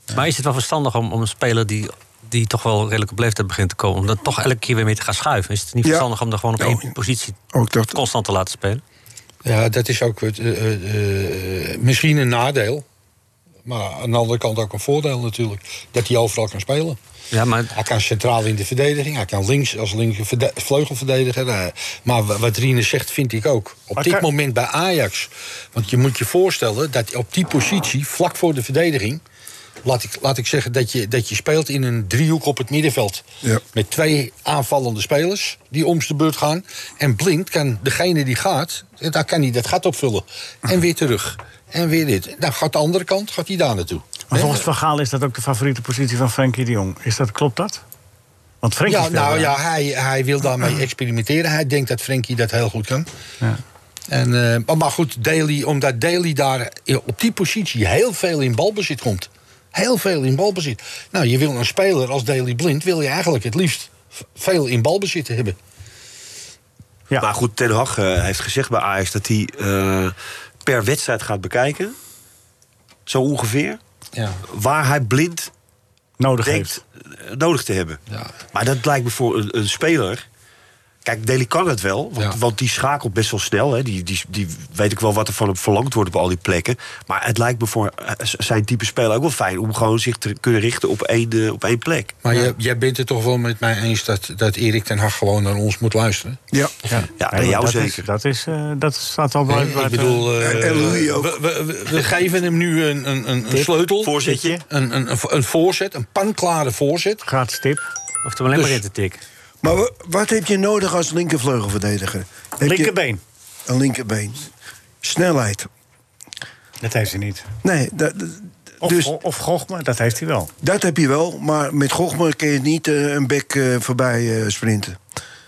Maar is het wel verstandig om, om een speler die, die toch wel redelijk op leeftijd begint te komen... om dat toch elke keer weer mee te gaan schuiven? Is het niet Ja. verstandig om er gewoon op Nou, één positie Ook dat. constant te laten spelen? Ja, dat is ook het, eh, eh, eh, misschien een nadeel. Maar aan de andere kant ook een voordeel natuurlijk. Dat hij overal kan spelen. Ja, maar Hij kan centraal in de verdediging. Hij kan links als linker verde- vleugelverdediger. eh. maar wa- wat Riener zegt, vind ik ook. Op Maar dit kan- moment bij Ajax. Want je moet je voorstellen dat op die positie, vlak voor de verdediging... Laat ik, laat ik zeggen dat je, dat je speelt in een driehoek op het middenveld. Ja. Met twee aanvallende spelers die om de beurt gaan. En blind kan degene die gaat, eh, daar kan hij dat gat opvullen. En weer terug. En weer dit. Dan gaat de andere kant, gaat hij daar naartoe. Maar Hè? volgens Van Gaal is dat ook de favoriete positie van Frenkie de Jong. Is dat, klopt dat? Want Frenkie Ja, speelde nou daar. ja, hij, hij wil daarmee experimenteren. Hij denkt dat Frenkie dat heel goed kan. En, eh, maar- maar goed, Daly, omdat Daly daar eh, op die positie heel veel in balbezit komt. Heel veel in balbezit. Nou, je wil een speler als Daly Blind... wil je eigenlijk het liefst v- veel in balbezit hebben. Ja. Maar goed, Ten Hag eh, heeft gezegd bij Ajax dat hij eh, per wedstrijd gaat bekijken. Zo ongeveer. Ja. Waar hij blind nodig heeft. denkt eh, nodig te hebben. Ja. Maar dat lijkt me voor een, een speler. Kijk, Deli kan het wel, want, Ja. want die schakelt best wel snel. Hè. Die, die, die weet ik wel wat er van hem verlangd wordt op al die plekken. Maar het lijkt me voor eh, z- zijn type speler ook wel fijn om gewoon zich te kunnen richten op één, eh, op één plek. Maar je- jij bent het toch wel met mij eens dat, dat Erik ten Hag gewoon naar ons moet luisteren? Ja. Ja, Nee, en maar jou dat zeker. Is, dat, is, eh, dat staat al Nee, bij. ik bedoel, eh, en Louis ook. we, we, we- we geven hem nu een, een, een, een sleutel. Voorzetje. Een, een, een, een voorzet, een panklare voorzet. Gaat stip. hoeft hem alleen maar Dus- in te tikken. Maar wa- wat heb je nodig als linkervleugelverdediger? Heb je Linkerbeen. Een linkerbeen. Snelheid. Dat heeft hij niet. Nee, dat, Of, dus of Gochme, dat heeft hij wel. dat heb je wel. Maar met Gochmer kun je niet eh, een bek eh, voorbij eh, sprinten.